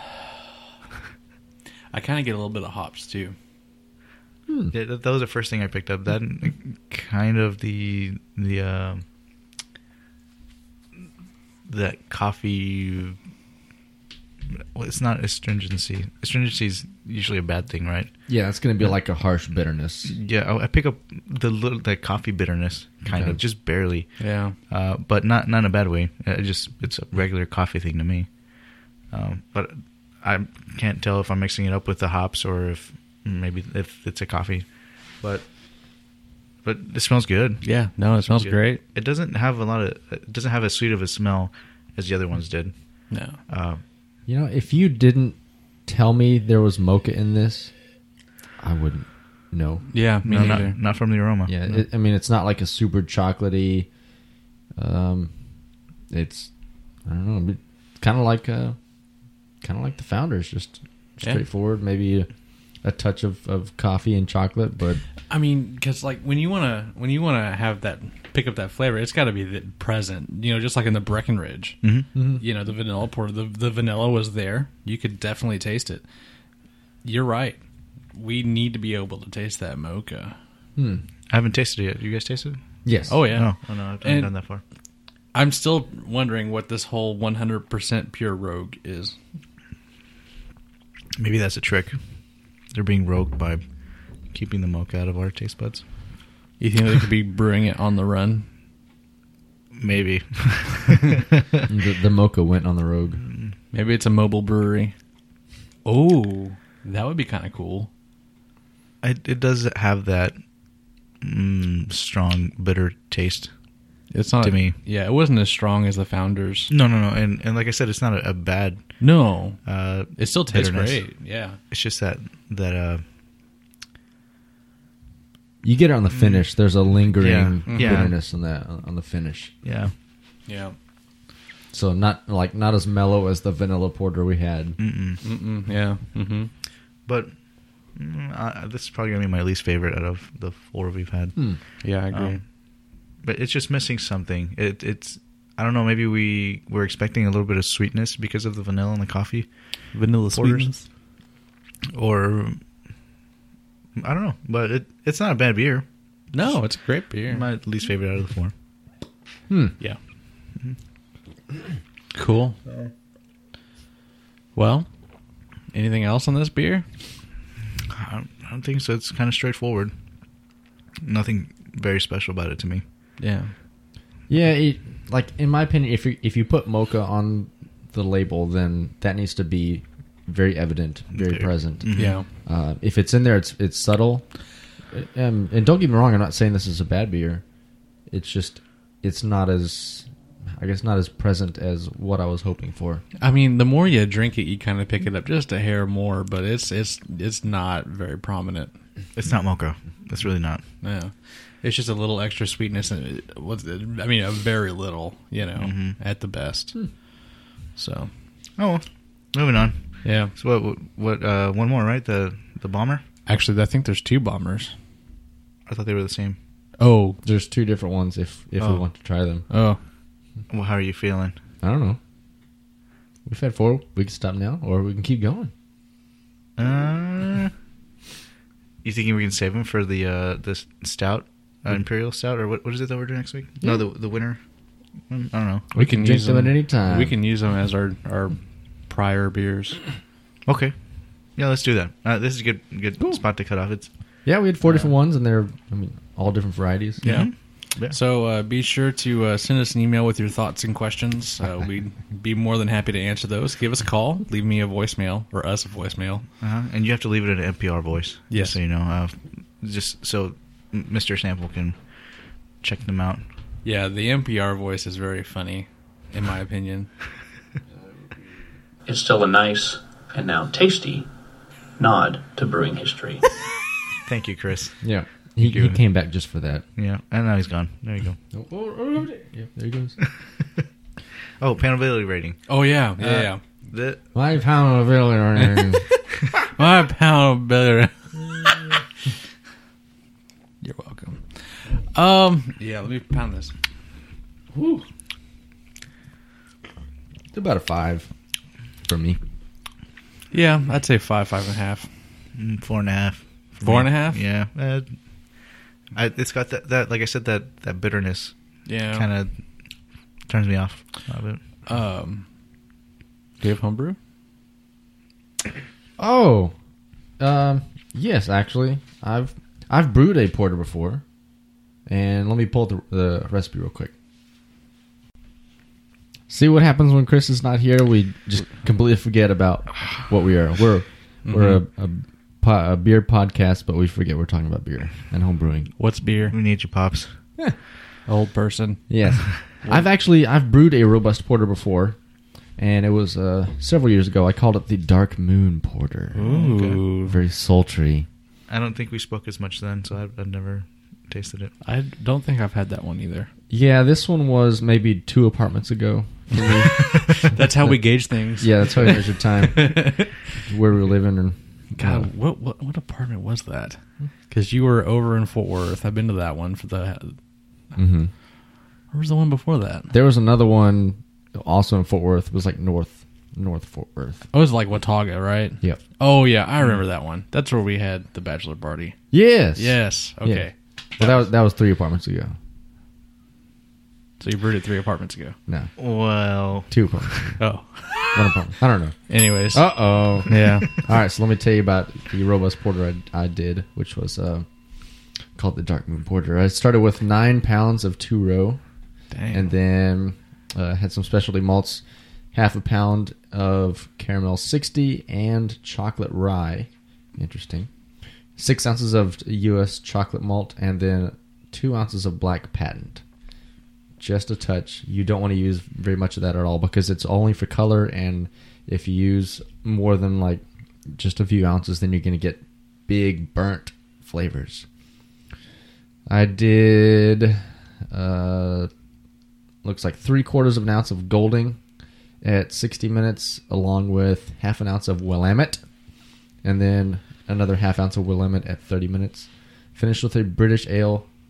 I kind of get a little bit of hops too. Mm. Yeah, that, that was the first thing I picked up. That and kind of the the uh, that coffee. Well, it's not astringency. Astringency is usually a bad thing, right? Yeah, it's gonna be like a harsh bitterness. Yeah, I, I pick up the little that coffee bitterness, kind of Okay. just barely, Yeah. uh, but not not in a bad way. Uh, It just it's a regular coffee thing to me. Um, but I can't tell if I'm mixing it up with the hops or if maybe if it's a coffee. But but it smells good. Yeah. No, it smells Good. great. It doesn't have a lot of. It doesn't have as sweet of a smell as the other ones did. No. Uh, You know, if you didn't tell me there was mocha in this, I wouldn't know. Yeah. Me no, neither. not, not from the aroma. Yeah, No. it, I mean, it's not like a super chocolatey. Um, it's I don't know, kind of like uh, kind of like the founders, just Yeah. straightforward. Maybe a, a touch of, of coffee and chocolate, but I mean, because like when you wanna when you wanna have that pick up that flavor, it's got to be the present. You know, just like in the Breckenridge. Mm-hmm. You know, the vanilla porter, the the vanilla was there. You could definitely taste it. You're right. We need to be able to taste that mocha. I haven't tasted it yet. You guys tasted it? hmm, yes. Oh yeah. No, oh, no, I haven't And- done that far. I'm still wondering what this whole 100% pure rogue is. Maybe that's a trick. They're being rogue by keeping the mocha out of our taste buds. You think they could be brewing it on the run? Maybe. the, the mocha went on the rogue. Maybe it's a mobile brewery. Oh, that would be kind of cool. It, it does have that mm, strong bitter taste. It's not To me. Yeah, it wasn't as strong as the founders. No, no, no. And and like I said, it's not a, a bad. No, Uh, it still tastes Bitterness. great. Yeah, it's just that that uh, You get it on the finish. There's a lingering Yeah. Yeah. bitterness on that on the finish. yeah. yeah, So not like not as mellow as the vanilla porter we had. Mm-mm, yeah. Mm-hmm. But mm, I, this is probably gonna be my least favorite out of the four we've had. Yeah, I Um, but it's just missing something. It, it's I don't know. Maybe we were expecting a little bit of sweetness because of the vanilla and the coffee, Vanilla sweetness. or I don't know. But it it's not a bad beer. No, it's a great beer. My least favorite out of the four. Hmm. yeah. Cool. Well, anything else on this beer? I don't, I don't think so. It's kind of straightforward. Nothing very special about it to me. Yeah. Yeah, it, like in my opinion, if you if you put mocha on the label, then that needs to be very evident, very Very- present. Mm-hmm. Yeah. Uh, if it's in there, it's it's subtle. Um, and don't get me wrong, I'm not saying this is a bad beer. It's just it's not as I guess not as present as what I was hoping for. I mean, the more you drink it, you kind of pick it up just a hair more, but it's it's it's not very prominent. It's not mocha. It's really not. Yeah, it's just a little extra sweetness, and it, what's the- I mean, a very little, you know, at the best. So Oh, well. moving on. yeah, So what? What? Uh, one more, right? The the bomber. actually, I think there's two bombers. I thought they were the same. Oh, There's two different ones if if Oh. we want to try them. oh, Well, how are you feeling? I don't know. We've had four. We can stop now, or we can keep going. Uh, you thinking we can save them for the uh, the stout, uh, imperial stout, or what? What is it that we're doing next week? No, the the winter. one? I don't know. we, can drink use them at any time. We can use them as our our prior beers. Okay. Yeah, let's do that. Uh, this is a good good spot to cut off. It's Yeah, we had four different ones, and they're I mean all different varieties. Yeah. Mhm. Yeah. So uh, be sure to uh, send us an email with your thoughts and questions. Uh, we'd be more than happy to answer those. Give us a call. Leave me a voicemail or us a voicemail. Uh-huh. And you have to leave it in an NPR voice. just Yes. So you know, uh, just so M- Mr. Sample can check them out. Yeah, the NPR voice is very funny, in my opinion. It's still a nice and now tasty nod to brewing history. Thank you, Chris. Yeah. He, do he it. came back just for that. Yeah. And now he's gone. There you go. Oh, Yeah, there he goes. Oh, panelability rating. Oh yeah, yeah. yeah. The, My pound of villain. My pound of better. You're welcome. Um, yeah, let me pound this. It's about a five for me. Yeah, I'd say five, five and a half. mm, four and a half. for Four me. and a half? Yeah. Uh, I, it's got that, that, like I said, that, that bitterness Yeah. kind of turns me off a little bit. Um, do you have homebrew? Oh, um, yes, actually, I've I've brewed a porter before, and let me pull the, the recipe real quick. See what happens when Chris is not here. We just completely forget about what we are. We're we're a, a, po- a beer podcast, but we forget we're talking about beer and home brewing. What's beer? We need you, Pops. Old person. Yes, I've actually I've brewed a robust porter before, and it was uh, several years ago. I called it the Dark Moon Porter. Ooh. Very sultry. I don't think we spoke as much then, so I've, I've never tasted it. I don't think I've had that one either. Yeah, this one was maybe two apartments ago. That's how we gauge things. Yeah, that's how I measured time, where we were living. And God, what what what apartment was that? Because you were over in Fort Worth. I've been to that one for the. Mhm. Where was the one before that? there was another one also in Fort Worth. It was like north, north Fort Worth. Oh, it was like Watauga, right? Yep. Oh yeah, I remember that one. That's where we had the bachelor party. Yes. Yes. Okay. Well, that was that was three apartments ago. So you brewed it three apartments ago. No, Well, two apartments. ago. Oh. One apartment. I don't know. Anyways. Uh oh. Yeah. All right, so let me tell you about the robust porter I, I did, which was uh, called the Dark Moon Porter. I started with nine pounds of two row, Dang. and then uh, had some specialty malts, half a pound of caramel sixty, and chocolate rye. Interesting. Six ounces of U.S. chocolate malt, and then two ounces of black patent. Just a touch. You don't want to use very much of that at all because it's only for color, and if you use more than like just a few ounces, then you're going to get big burnt flavors. I did uh, looks like three quarters of an ounce of Golding at 60 minutes, along with half an ounce of Willamette, and then another half ounce of Willamette at 30 minutes. Finished with a British ale